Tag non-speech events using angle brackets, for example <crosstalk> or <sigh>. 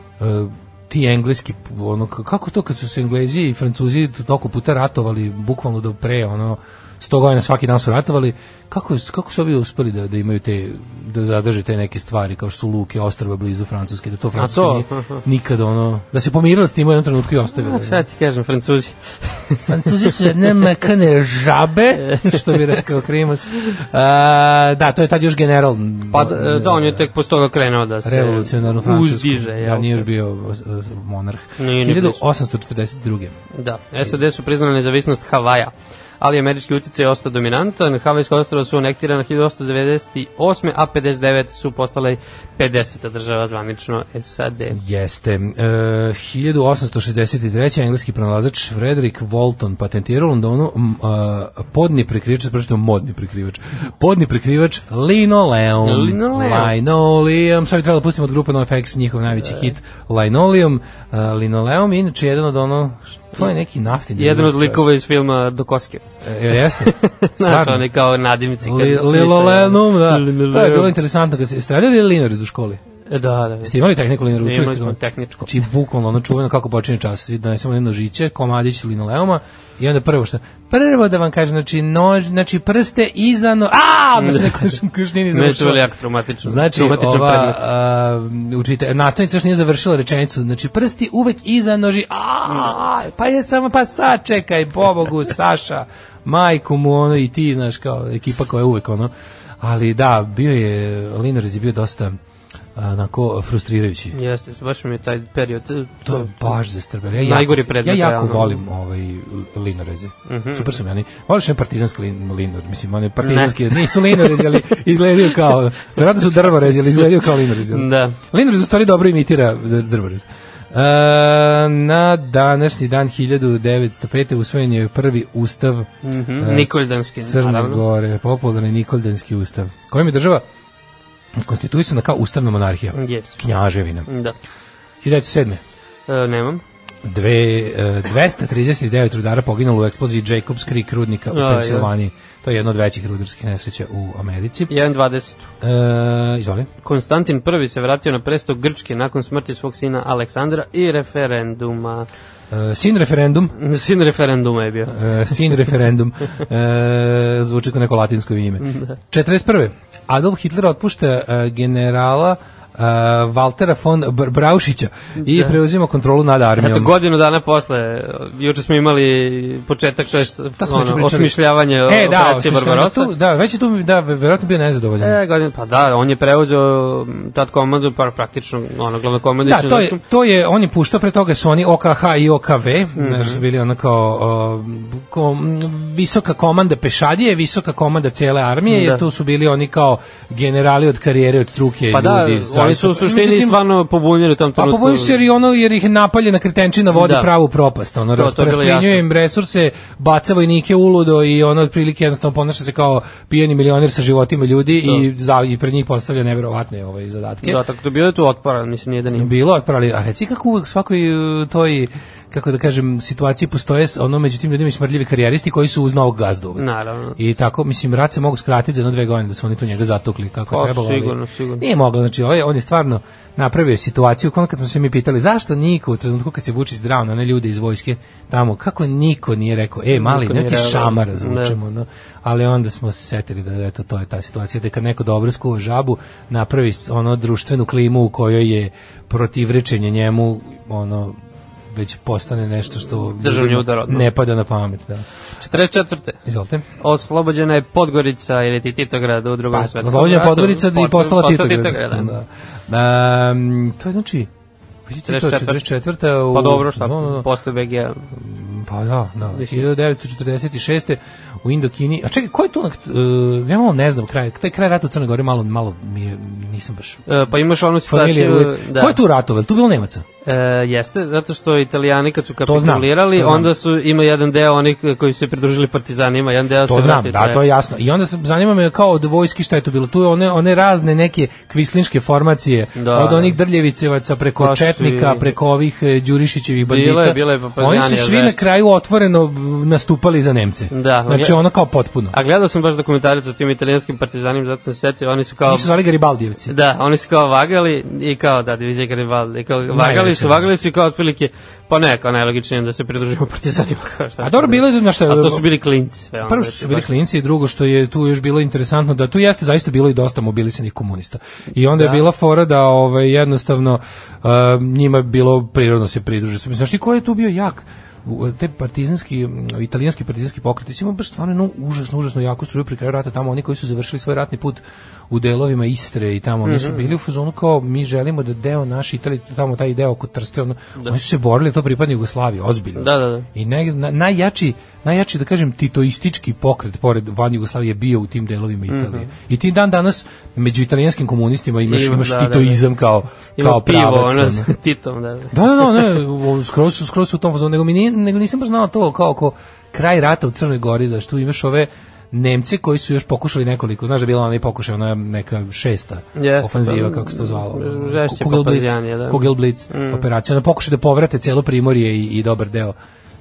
e, ti engleski ono, k- kako to kad su se Englezi i Francuzi toliko puta ratovali bukvalno do pre ono 100 godina svaki dan su ratovali kako, kako su ovi uspeli da, da imaju te da zadrže te neke stvari kao što su luke, ostrava blizu Francuske da to Francuska to? nije nikad ono da se pomirila s tim u jednom trenutku i ostavila Šta ti kažem, Francuzi? Francuzi su jedne mekane žabe, <laughs> što bi rekao Krimos. A, da, to je tad još general. Pa da, da, on je tek posle toga krenuo da se revolucionarno francusko. uzdiže. Jel? Ja, nije još bio uh, uh, monarh. Nije ni blizu. 1842. Da, SAD su priznali nezavisnost Havaja, ali američki utjecaj je ostao dominantan. Havajska ostrava su anektirana 1898. a 59 su postale 50. država zvanično SAD. Jeste. E, 1863. engleski pronalazač Frederick Walton patentirao u Londonu m, a, podni prikrivač, pročito modni prikrivač, podni prikrivač Linoleum. Linoleum. Linoleum. Sad bi trebalo da pustimo od grupe NoFX njihov najveći E. hit Linoleum. A, Linoleum je inače jedan od ono, to je neki naftni. Hm. Jedan od čovjek. likova iz filma Dokoske. E, jeste. <laughs> Znaš, Stvarno. oni kao nadimci. kad Li- sliše- Linoleum, da. To je bilo Linoleum. interesantno. Kad ste streljali linar iz u školi? E, Da, da. Ste imali tehniku linaru? Učili Imali ste smo to? tehničko. Znači, bukvalno ono čuveno kako počinje čas. Svi donesemo jedno žiće, komadić linoleuma i onda prvo što... Prvo da vam kažem, znači, nož, znači prste iza no... <laughs> A, znači, neko kušnini Ne završava. čuli jako traumatično. Znači, traumatičan ova, predmet. a, učite, nastavnica još nije završila rečenicu, znači prsti uvek iza noži, a, pa je samo, pa sad čekaj, pobogu, Saša, majku mu, ono, i ti, znaš, kao ekipa koja je uvek, ono, ali da, bio je, Linarez je bio dosta, a, onako, frustrirajući. Jeste, baš mi je taj period. To je pa- baš zastrbelo. Ja Najgori jako, predmet, Ja realno. jako Mhm. volim ovaj linoreze. Super su mi oni. Voliš ne partizanski lin, linor, mislim, one partizanski, nisu linorezi, ali izgledaju kao, verovatno su drvorezi, ali izgledaju kao linorezi. Da. Linorez u stvari dobro imitira dr- drvorez. E, na današnji dan 1905. usvojen je prvi ustav E, Mhm, Nikoljdanski, Crne naravno. Gore, popularni Nikoldenski ustav, kojim je država konstituisana kao ustavna monarhija, Yes. knjaževina. Da. 1907. E, nemam. Dve, e, 239 rudara poginulo u eksploziji Jacobs Creek rudnika u A, Pensilvaniji. To je jedna od većih rudarskih nesreća u Americi. 1.20. E, izvoli. Konstantin I se vratio na presto Grčke nakon smrti svog sina Aleksandra i referenduma. <laughs> E, sin referendum, Sin referenduma je bio. e, sin referendum, e, zvuči kao neko latinsko ime. Da. 41. Adolf Hitler otpušta e, generala e, Valtera von Br Braušića i preuzima kontrolu nad armijom. Da. Eto, godinu dana posle, juče smo imali početak, to je Šta smo juče ono, pričali? osmišljavanje e, da, operacije Barbarossa. Tu, da, već je tu, da, verovatno bio nezadovoljan. E, godin, pa da, on je preuzeo m, tad komandu, pa praktično, ono, glavno komandu. Da, to je, to je, on je puštao, pre toga su oni OKH i OKV, mm Mhm. -hmm. su bili ono kao o, kom, visoka komanda pešadije, visoka komanda cele armije, Da. da. tu su bili oni kao generali od karijere, od struke Pa da, ljudi. oni su u suštini stvarno pobunjeni u tom Pa trenutku. pobojili su jer, i ono, jer ih napaljena kretenčina vodi Da. da. pravu propast, ono, To- ras- to je bilo rasplinjuje jasno. im resurse, baca vojnike uludo i ono, otprilike jednostavno ponaša se kao pijeni milioner sa životima ljudi Da. i, za, i pred njih postavlja neverovatne ovaj, zadatke. Da, tako da bilo je tu otpora, mislim, nije da nije. Bilo otprali, a reci kako uvek svakoj e, toj kako da kažem, situaciji postoje s- ono među tim ljudima i smrdljivi karijeristi koji su uz novog gazdu uvek. Naravno. I tako, mislim, rad se mogu skratiti za jedno dve godine da su oni tu njega zatukli kako Pa, je trebalo. sigurno, ali, sigurno. Nije moglo, znači, ovaj, on je stvarno napravio situaciju, ono kad smo se mi pitali zašto niko u trenutku kad se Vučić drao na one ljude iz vojske tamo, kako niko nije rekao, e, mali, Niko nije neki reagovao. šamar zvučemo, no, ali onda smo se setili da eto, to je ta situacija, da kad neko dobro skuva žabu, napravi s- ono društvenu klimu u kojoj je protivrečenje njemu, ono, već postane nešto što Državni ljudima udar odmah. Pa, ne pada na pamet. Da. 44. Izvolite. Oslobođena je Podgorica ili ti Titograd u drugom Pa, svetskom Slobođana ratu. Podgorica da i Pod- postala postao Titograd. Titograd, da. da. Um, to je znači... Vidite, to je 44.. 44. u- da, Pa dobro, šta, No, no, no. posle BG-a. Pa da, da. Mislim. 1946. u Indokini. A čekaj, ko je tu? na- Uh, ja malo ne znam, kraj, taj kraj rata u Crnoj Gori malo, malo mi je, nisam baš E, pa imaš onu familija. situaciju... Da. Ko je tu ratoval? Tu je bilo Nemaca? E, jeste, zato što italijani kad su znam, kapitulirali, to znam. onda su, ima jedan deo onih koji su se pridružili partizanima, jedan deo To Pa se znam, vrati, da, to je jasno. I onda se zanima me kao od vojski šta je tu bilo. Tu je one, one razne neke kvislinške formacije, Da. da. od onih drljevicevaca preko Pa, pa, Četnika, svi. preko ovih e, Đurišićevih Bilo je, bandita. bilo je, pa, pa, Oni su znam ja, svi na zaista. kraju otvoreno m, nastupali za Nemce. Da, Znači ja- ono kao potpuno. A gledao sam baš dokumentarac o tim italijanskim partizanima, zato sam se setio, oni su kao... Njih su zvali Garibaldijevci. Da, oni su kao vagali i kao, da, divizija Garibaldi, i kao vagali su, Najveće. vagali su i kao otprilike, pa ne, kao najlogičnije da se pridružimo <laughs> partizanima, kao šta. A dobro, bilo je, znaš šta, A to su bili klinci sve. ono, Prvo što znači, su bili baš- klinci i drugo što je tu još bilo interesantno da tu jeste zaista bilo i dosta mobilisanih komunista. I onda da. je bila fora da ovaj jednostavno uh, njima je bilo prirodno da se pridruže. Mislim znaš ti ko je tu bio jak? U- te partizanski, m, italijanski partizanski pokreti su imali baš stvarno jednu užasno, užasno jako struju pri kraju rata tamo, oni koji su završili svoj ratni put u delovima Istre i tamo, oni Mhm. su bili u fazonu kao mi želimo da deo naš Italije, tamo taj deo oko Trste, ono, da. oni su se borili, to pripadne Jugoslaviji, ozbiljno. Da, da, da. I naj, na, najjači, najjači da kažem titoistički pokret pored van Jugoslavije bio u tim delovima Mhm. Italije. Mm -hmm. I ti dan danas među italijanskim komunistima imaš, Ima, imaš da, da, da, da. titoizam da, da. kao, Ima kao pivo, pravac. ono, ono. s <laughs> Titom, da. da. Da, da, da, ne, o, skroz, su- skroz su u tom fazonu, nego, mi nije, nego nisam baš znao to kao oko kraj rata u Crnoj Gori, znaš, tu imaš ove Nemci koji su još pokušali nekoliko, znaš da je bila onaj pokušaj, ona neka šesta Jeste, ofanziva, da. kako se to zvalo. Žešće Kugel Blitz, papazjanije, da. Kugel Blitz mm. operacija, ona pokušaj da povrate celo primorje i, i dobar deo